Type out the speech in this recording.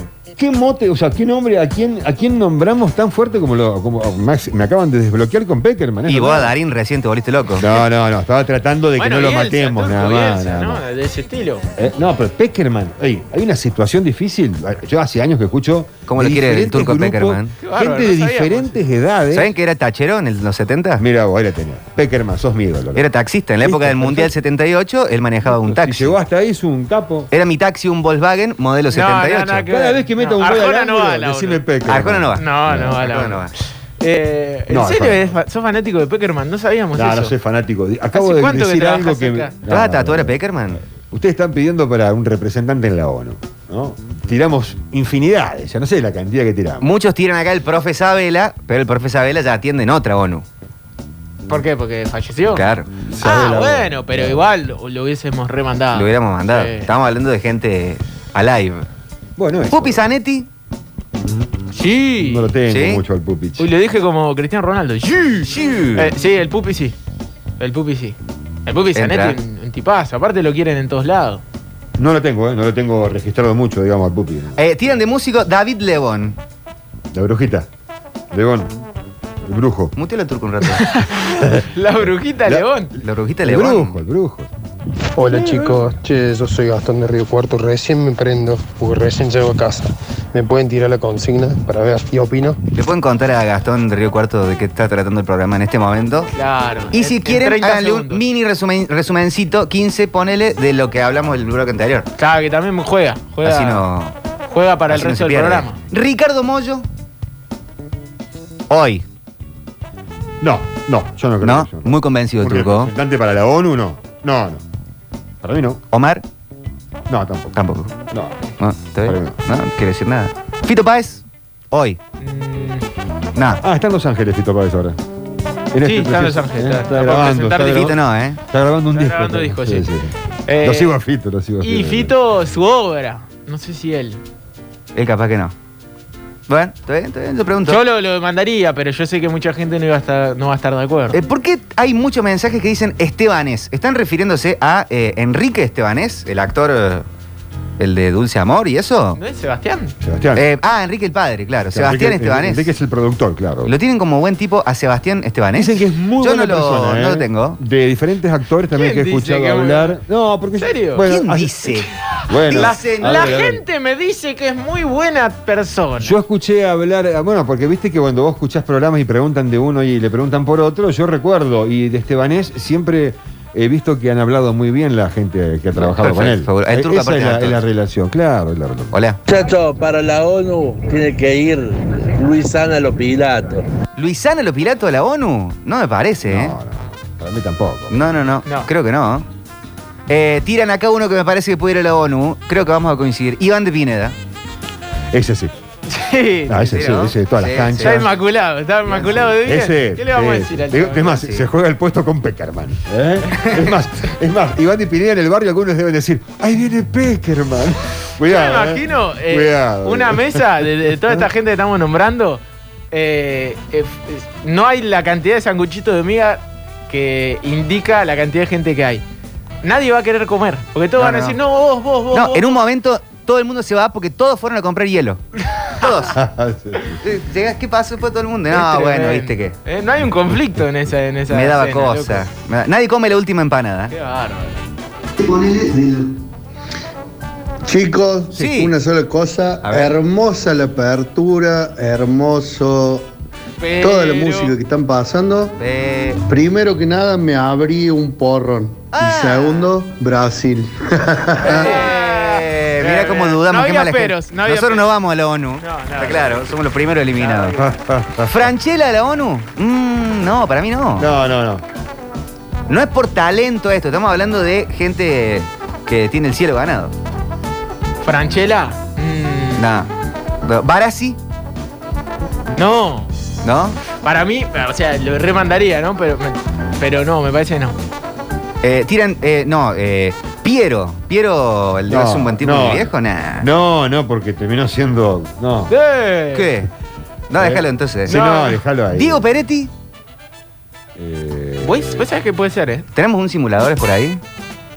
¿Qué mote, o sea, qué nombre, a quién, a quién nombramos tan fuerte como lo. Como, oh, Max, me acaban de desbloquear con Peckerman. ¿eh? Y ¿No? vos a Darín recién te volviste loco. No, no, no, estaba tratando de Bueno, que no lo Bielsa, matemos, Turco nada más. Bielsa, nada ¿no? más. De ese estilo. Eh, no, pero Peckerman, ey, hay una situación difícil. Yo hace años que escucho. ¿Cómo de lo quiere el diferentes turco grupos, Peckerman? Qué bárbaro, gente no de sabíamos. diferentes edades. ¿Saben que era tachero en el- los 70? Mira, vos, ahí la tenés. Peckerman, sos mi ídolo. Era taxista. En la época Listo, del Mundial perfecto. 78, él manejaba un Si taxi. llegó hasta ahí, es un capo. Era mi taxi un Volkswagen modelo No, no, 78. nada que Cada ver. vez que meta No, un gol al Arjona no ángulo, va a la decime ONU. Peckerman. Arjona no va. No, no, a la Arjona ONU. no va. Eh, ¿En No, serio Arjona. eres fa- sos fanático de Peckerman? No sabíamos No, eso. no soy fanático. Acabo de cuánto que decir trabajás algo que. acá? No, ¿Te vas a tatuar no, a no. Peckerman? Ustedes están pidiendo para un representante en la ONU. ¿no? Tiramos infinidades, ya no sé la cantidad que tiramos. Muchos tiran acá el profe Sabela, pero el profe Sabela ya atiende en otra ONU. ¿Por qué? ¿Porque falleció? Claro. Ah, Sabela, bueno, bueno. pero igual lo, lo hubiésemos remandado. Lo hubiéramos mandado. Ah, Sí. Estábamos hablando de gente alive. Bueno, eso. Pupi Zanetti, Sí. No lo tengo ¿Sí? mucho al Pupi. Uy, lo dije como Cristiano Ronaldo. Sí. Eh, sí, el pupi sí. El pupi sí. El pupi Entra. Zanetti un, un tipazo. Aparte lo quieren en todos lados. No lo tengo, ¿eh? no lo tengo registrado mucho, digamos, al pupi. eh, tiran de músico David Lebón. La brujita. León. El brujo. Mutela turco un rato. La brujita La- León. La brujita El brujo, Lebón. el brujo. Hola chicos, che, yo soy Gastón de Río Cuarto, recién me prendo, porque recién llego a casa. ¿Me pueden tirar la consigna para ver qué opino? Le pueden contar a Gastón de Río Cuarto de qué está tratando el programa en este momento. Claro. Y si En- en quieren, 30 háganle un segundos. mini resumen, resumencito, 15, ponele, de lo que hablamos del bloque anterior. Claro, que también juega. Juega, Así no. juega para así el no se resto del pierde. programa. Ricardo Mollo. Hoy, No, no, yo no creo. ¿no? que yo no. Muy convencido, Un Turco. representante para la ONU, no. No, no. Para mí no. Omar, No, tampoco. tampoco. No. No, ¿está bien? Para mí No, no quiero decir nada. Fito Páez, hoy. Mm, Nada. Ah, está en Los Ángeles, Fito Páez ahora. Sí, está en Los Ángeles, Está, está- está por grabando. presentar Está, de Fito grabando, no, ¿eh? está grabando un Está disco. este. grabando creo. disco, sí. lo eh, sigo a Fito, lo sigo a Fito. Y Fito, su obra. No sé si él. Él capaz que no. Bueno, está bien, está bien, lo pregunto. Yo lo, lo demandaría, pero yo sé que mucha gente no, iba a estar, no va a estar de acuerdo. Eh, ¿Por qué hay muchos mensajes que dicen Estebanés? ¿Están refiriéndose a eh, Enrique Estebanés, el actor eh, ¿El de Dulce Amor y eso? ¿No es Sebastián? Sebastián. Eh, ah, Enrique el padre, claro. Sebastián Enrique- Estebanés. Enrique es el productor, claro. Lo tienen como buen tipo a Sebastián Estebanés. Dicen que es muy Yo no buena lo, persona, ¿eh? no lo tengo. De diferentes actores también que he ¿Quién dice escuchado que es hablar. No, porque. ¿En serio? Bueno, ¿Quién hace- dice? Bueno, La- a ver, la La a ver. gente me dice que es muy buena persona. Yo escuché hablar, ah, bueno, porque viste que cuando vos escuchás programas y preguntan de uno y le preguntan por otro, yo recuerdo, y de Estebanés siempre he visto que han hablado muy bien la gente que ha trabajado con Perfecto, él. favor. El Eh, turco Esa aparte es de la, actor. es la relación, claro, es la relación. Hola. Chacho, para la ONU tiene que ir Luisana Lopilato. ¿Luisana lo pilato de la ONU? No me parece, ¿eh? No, no, para mí tampoco. No, no, no. No. Creo que no. Eh, tiran acá uno que me parece que puede ir a la ONU. Creo que vamos a coincidir. Iván de Pineda. Ese sí. Sí. Ah, ese Sí, sí, ¿no? ese de todas Sí, las sí. Está canchas. inmaculado, está inmaculado de bien. Ese, eh, ¿Qué le ese. vamos a decir al Es- chaval? Es más, se juega el puesto con Peckerman. ¿eh? es más, es más, Iván de Pineda en el barrio algunos deben decir, ahí viene Peckerman. Yo me Cuidado. ¿eh? imagino eh, Cuidado. una mesa de, de toda esta gente que estamos nombrando. eh, eh, es- no hay la cantidad de sanguchitos de miga que indica la cantidad de gente que hay. Nadie va a querer comer, porque todos No, van a no, decir, no, vos, vos, vos. No, vos". en un momento todo el mundo se va porque todos fueron a comprar hielo. Todos. Sí, Eh, Llegás, ¿qué pasó? Fue todo el mundo. Es No, bueno, tremendo. viste que. Eh, no hay un conflicto en esa. En esa Me daba cena, cosa. loco. Me da- Nadie come la última empanada. Qué bárbaro. Chicos, Sí. una sola cosa, A ver. hermosa la apertura, hermoso Pero- toda la música que están pasando. Eh, Primero que nada me abrí un porrón. Ah. Y segundo, Brasil. eh, mirá cómo No dudamos. qué había mala gente. peros, no había Nosotros no peros. vamos a la ONU. no, Está no. claro, somos los primeros eliminados. Ah, No, ¿Franchella de la ONU? Mm, no, para mí no. no. No, no, no. es por talento esto. Estamos hablando de gente que tiene el cielo ganado. Franchella. mm, Nah. Barassi, no. ¿no? Para mí, o sea, lo remandaría, ¿no? Pero, pero no, me parece que no. Eh, tiran, eh, no, eh, Piero. Piero, el de No, es un buen tipo no. muy viejo, nah. No, no, porque terminó siendo. No. Eh. ¿Qué? No, Eh. déjalo entonces. Sí, no, déjalo ahí. Diego Peretti, Eh, Vos, vos sabés que puede ser, ¿eh? ¿tenemos un simulador por ahí?